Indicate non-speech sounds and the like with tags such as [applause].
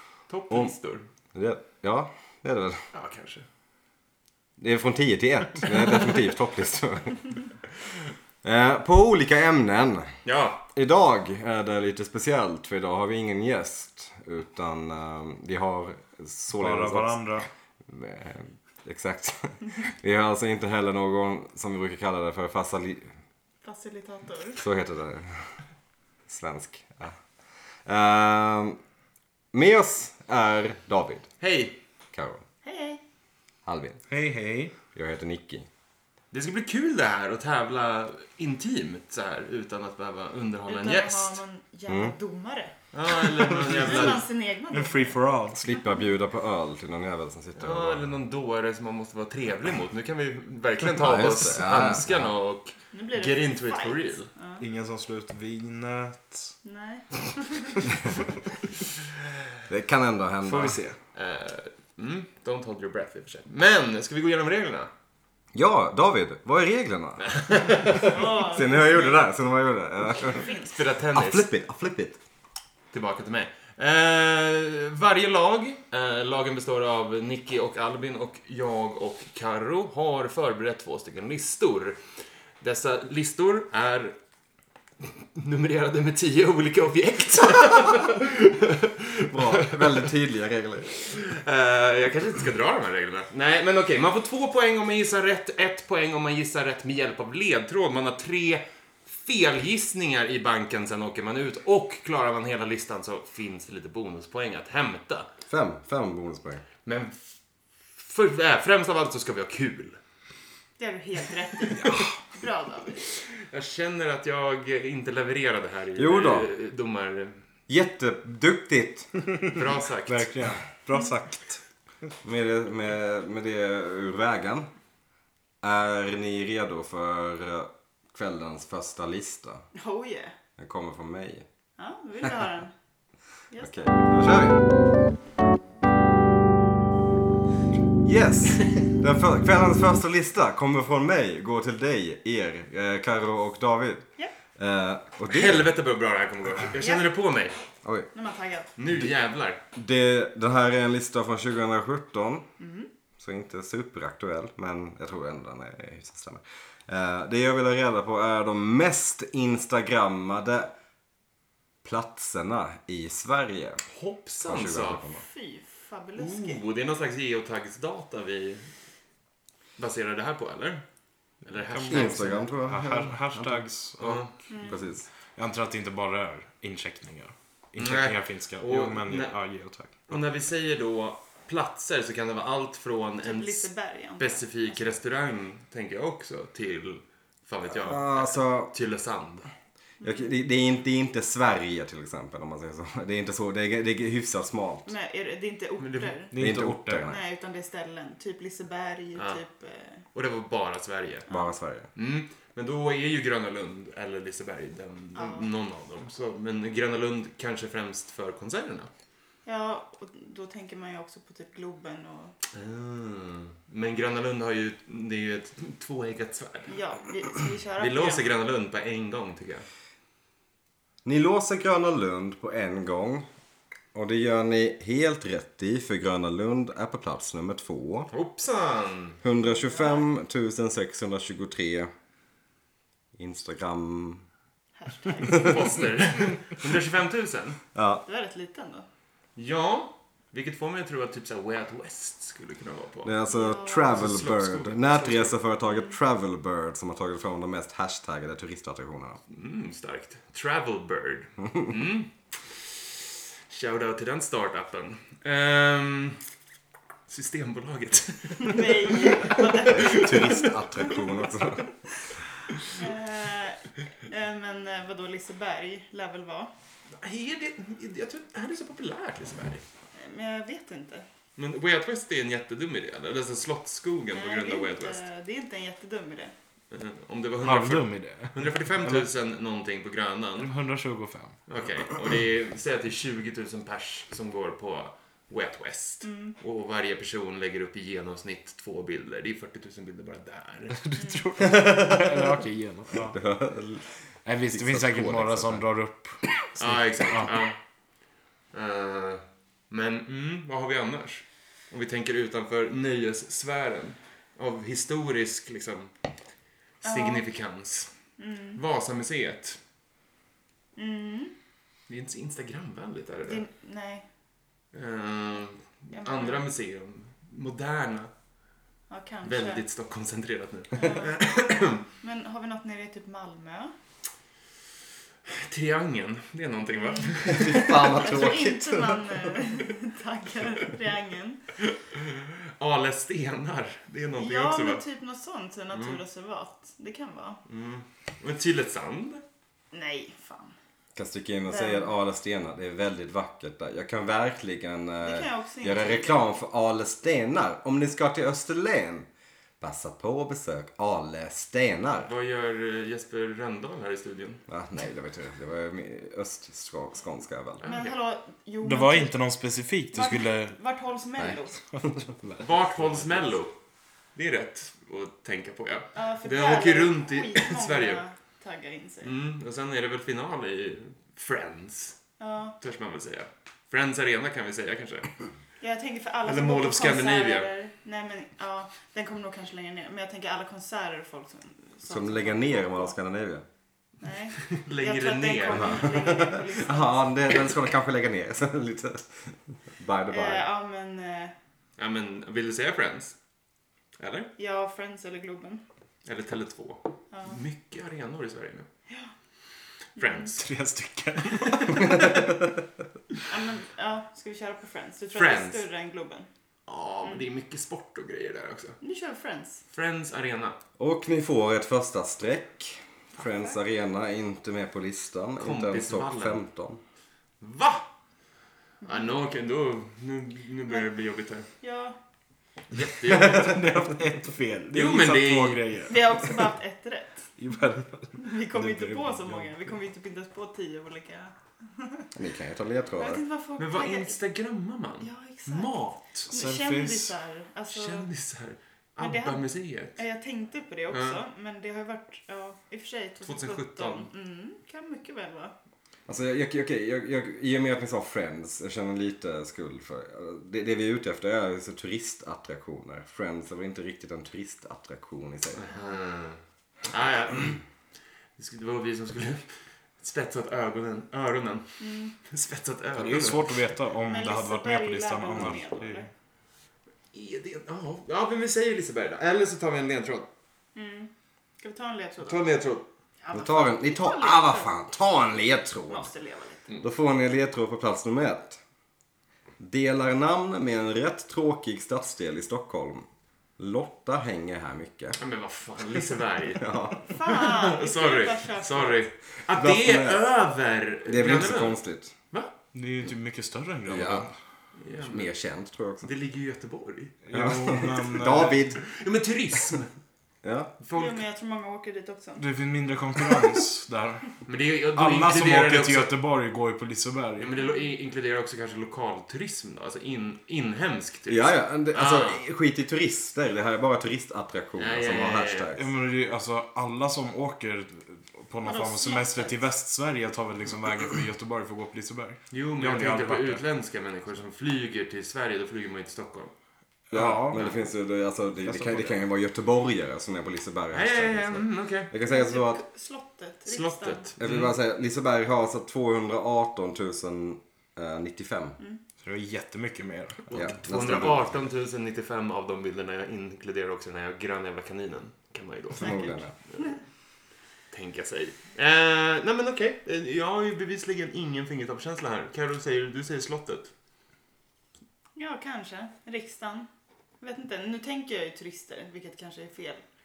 Topplistor? Det, ja, det är det väl. Ja, kanske. Det är från 10 till 1. Det är definitivt topplistor. Eh, på olika ämnen. Ja, Idag är det lite speciellt för idag har vi ingen gäst. Utan eh, vi har bara således... varandra. Eh, Exakt. Vi har alltså inte heller någon som vi brukar kalla det för fasali... Facilitator. Så heter det. Svensk. Ja. Ehm, med oss är David, Hej! Karo, Hej hej! Albin. Hej, hej. Jag heter Nicky. Det ska bli kul det här att tävla intimt så här utan att behöva underhålla Utan en att gäst. ha någon jävla Mm. domare. Ja, eller [laughs] någon Utan jävla... att sin egna En domare. free for all. Slippa bjuda på öl till någon jävel som sitter Ja, eller och... någon dåre som man måste vara trevlig mot. Nu kan vi verkligen ta av Ja, just oss det. Ja. handskarna och Nu blir det get into it fight. for real. Ingen som slår ut vinet. Nej. Det kan ändå hända. Får vi se. Eh, mm, don't hold your breath i och för sig. Men, ska vi gå igenom reglerna? Ja, David. Vad är reglerna? Ja, Ser ni hur jag gjorde där? Ser ni vad jag gjorde? Ja. det finns. Spela Ah, tennis. flip it, ah, flip it. Tillbaka till mig. Eh, varje lag, eh, lagen består av Nicky och Albin och jag och Karo har förberett två stycken listor. Dessa listor är numrerade med tio olika objekt. Bra. Väldigt tydliga regler. Eh, jag kanske inte ska dra de här reglerna. Nej, men okej. Man får två poäng om man gissar rätt, ett poäng om man gissar rätt med hjälp av ledtråd. Man har tre felgissningar i banken, sen åker man ut. Och klarar man hela listan så finns det lite bonuspoäng att hämta. Fem. Fem bonuspoäng. Men f- för, äh, främst av allt så ska vi ha kul. Det har du helt rätt i. Bra David. Jag känner att jag eh, inte levererade här i Jo då. eh, domar... Jätteduktigt. Bra sagt. Verkligen. Bra sagt. Med det, med, med det ur vägen. Är ni redo för eh, kvällens första lista? Oh yeah. Den kommer från mig. Ja, nu vill du ha den. Yes. Okej, då kör vi! Yes! Den för, kvällens första lista kommer från mig, går till dig, er, eh, Karo och David. Ja, Eh, och det, Helvete vad bra det här kommer gå. Jag känner det på mig. oj, nu är man taggad. Nu jävlar. det, det här är en lista från 2017. Så inte superaktuell, men jag tror ändå den är hyfsat stämmer. Eh, det jag vill ha reda på är de mest instagrammade platserna i Sverige. Hoppsan så. 2017. Fy fabeluski. Oh, det är någon slags geotagsdata vi baserar det här på, eller? Eller hashtags? Instagram tror jag. Ja, Mm. ha- hashtags och... Ja. Precis. Jag antar att det inte bara är incheckningar. Incheckningar Nej. finns finska. Och- Jo, men nej. ja, geotag. Och när vi säger då platser så kan det vara allt från en Typ Liseberg. antar jag. specifik restaurang, tänker jag också, till, fan vet jag, Alltså, Tylösand. Jag, det, det, är inte, det är inte Sverige till exempel om man säger så. Det är inte så, det är, det är hyfsat smalt. Nej, är det, det är inte Men det- orter. Det är inte orter. nej. Nej, utan det är ställen. Typ Liseberg, Ja. typ... eh, Och det var bara Sverige. Bara Sverige. Mm. Men då är ju Gröna Lund eller Liseberg den, Ja. någon av dem. Så, men Gröna Lund kanske främst för konserterna. Ja, och då tänker man ju också på typ Globen och... Men Gröna Lund har ju, det är ju ett tvåeggat svärd. Ja, vi, ska vi köra Vi på det? låser Gröna Lund på en gång tycker jag. Ni låser Gröna Lund på en gång. Och det gör ni helt rätt i för Gröna Lund är på plats nummer två. Hoppsan! 125 623 Instagram. Hashtag. Poster. 125 000. Ja, Det var rätt liten då. [laughs] Ja, vilket får mig att tro att typ så här Way Out West skulle kunna vara på. det är alltså Alltså, slottskog. Travelbird. Nätreseföretaget Travelbird som har tagit fram de mest hashtaggade turistattraktionerna. Mm, starkt. Travel Bird. Mm. Shoutout till den startupen. Ehm, systembolaget. Nej. Turistattraktion också. Eh, eh, men eh, vadå, Liseberg lär väl vara? Nej, det, jag tror det här är så populärt Liseberg. Eh, Men jag vet inte. Men Way Out West är en jättedum idé, eller? Eller så Slottsskogen på Nej, grund det, av är Way Out West. inte, det är inte en jättedum idé. Eh, Om det var 140, Halvdum idé. 145 000 någonting på Grönan. 125. Okej, och det är, säg att det är 20 000 pers som går på Way Out West. Mm. Och varje person lägger upp i genomsnitt två bilder. Det är 40 000 bilder bara där. Eller Ja, okej, genom. Ja. Nej, visst, det finns säkert kodet några så som här. drar upp. Ja, exakt. Ja. Eh, men mm, vad har vi annars? Om vi tänker utanför nöjessfären av historisk liksom, signifikans. Vasamuseet. Mm. Det är inte så Instagramvänligt, är det det? Det, nej, Eh, Ja, men- andra museum. Moderna. ja kanske. Väldigt Stockholmscentrerat nu. Ja. Men har vi något nere i typ Malmö? Triangeln, det är någonting va? Mm. Fy fan vad Jag tror tråkigt. inte man eh, [laughs] taggar triangeln. Ale stenar, det är någonting Ja, också va? Mm. men typ något sånt. så Naturreservat. Det kan vara. Men Tylösand? Nej, fan. kan sticka in och säga att Ale stenar, det är väldigt vackert där. Jag kan verkligen eh, Det kan jag också göra intyga. reklam för Ale stenar. Om ni ska till Österlen, passa på och besök Ale stenar. Vad gör eh, Jesper Röndahl här i studion? Ah, nej, det var tur. Det var ju östskånska väl. Men hallå, jo, Det men var typ- inte någon specifik du Vart- skulle... Vart hålls Mello? Vart hålls Mello? Det är rätt att tänka på ja. Ja, för Det där åker är runt i skitmånga Sverige. taggar in sig. Mm, och sen är det väl final i Friends, Ja, törs man väl säga. Friends Arena kan vi säga kanske. jag tänker för alla Eller som Mall går på of Scandinavia. konserter. Nej men ja, den kommer nog kanske längre ner. Men jag tänker alla konserter och folk som... Som lägger ner Mall of Scandinavia. Nej. jag tror [laughs] Längre att den ner. kommer längre ner [laughs] på listan. Jaha, det- den ska de kanske lägga ner. [laughs] Så Lite by the Eh, by. Ja men, eh, Ja men, vill du säga Friends? Eller? ja Friends eller Globen. Eller Tele2. Ja. Mycket arenor i Sverige nu. Mm. Friends. Tre stycken. [laughs] Ja, men, ja, ska vi köra på Friends? Du tror att Friends. det är större än Globen? Ja, men det Mm. är mycket sport och grejer där också. Nu kör vi Friends. Friends Arena. Och ni får ett första streck. Friends Arena är inte med på listan. Inte ens topp Kompisvallen. 15. Va? Mm. Ja, nu, okej, då, nu, nu börjar det bli jobbigt [laughs] här. Ja, Jättejobbigt. Ni har haft ett fel. Ni Jo, har men gissat det är- två grejer. vi har också bara haft ett rätt. I världen. Vi kom Nu ju inte blir det på bara så jobb. många. Vi kom ju typ inte ens på tio olika. Ni kan ju ta Jag vet ledtrådar. inte varför Men vad taggar- instagrammar man? Ja, exakt. Mat, Selfies. Kändisar. Alltså, kändisar, Men det- Eh. ABBA-museet. ja, jag tänkte på det också, Ja. Mm. men det har ju varit, ja, i och för sig 2017. 2017. Mm, kan mycket väl vara. Alltså, jag, jag, okej, jag, jag, I och med att ni sa Friends, jag känner lite skuld för det. Det vi är ute efter är alltså turistattraktioner. Friends är väl inte riktigt en turistattraktion i sig. Mm. Ah, ja. [clears throat] mm. Det skulle- det var vi som skulle [laughs] spetsat ögonen. Öronen. Mm. [laughs] Spetsat Ja, ögonen. Det är svårt att veta om Men det hade varit med på Liseberg listan lär vara annars. med, Det är- eller? Är det- ja, Ja, men vi säger Liseberg då. Eller så tar vi en ledtråd. Mm. Ska vi ta en ledtråd? då? Ta en ledtråd. Ja, Ni vad tar fan. en, ni tar, en ah vad ledtråd. fan, mm. ta en ledtråd. Måste leva lite. Då får ni en ledtråd på plats nummer ett. Delar namn med en rätt tråkig stadsdel i Stockholm. Lotta hänger här mycket. Ja, men vad [laughs] fan, Liseberg. Fan! [laughs] vi Sorry. slutar köpa. Sorry. Att Varför det är med? över. Det är väl inte så Grannelund? konstigt. Va? Det är ju inte mycket större än Grönland. Ja, Ja, men mer känt tror jag också. det ligger ju i Göteborg. Jo, [laughs] men... eh, David! Ja, men turism. Ja. Jo, Folk... men jag tror många åker dit också. eh, Det finns mindre konkurrens där. Men det, är- ja, [laughs] då Alla som inkluderar det åker också- till Göteborg går ju på Ja, Liseberg. men det lo- i- inkluderar också kanske lokalturism då? Alltså in, inhemsk turism? Ja, ja. det- Alltså, Ah. skit i turister. Det här är bara turistattraktioner Ja, ja, som har ja, Mm, ja, ja. hashtags. Ja, men det är ju, alltså, alla som åker på någon Vadå, form av semester släppet? till Västsverige tar väl liksom vägen från Göteborg för att gå på Liseberg. Jo, men Ja, jag men jag har tänkte på aldrig varit utländska människor som flyger till Sverige, då flyger man ju till Stockholm. Ja, Ja. men det finns ju, det- alltså, det, det, Fast kan, det de- kan ju vara göteborgare som är på Liseberg. Nej, ja, ja, hashtaggen, ja, så. mm, okej. Jag kan säga så att, Typ Slottet. Slottet. jag vill bara säga, Liseberg har alltså 218 095. Mm. Så det är jättemycket mer. Ja, nästan dubbelt. 218 095 av de bilderna jag inkluderar också den här gröna jävla kaninen. Kan man ju då Förmodligen. ja. tänka sig. Eh, nej men okej, Eh, jag har ju bevisligen ingen fingertoppskänsla här. Carro säger, du säger slottet. Ja, kanske. Riksdagen. Jag vet inte. Nu tänker jag ju turister, vilket kanske är fel.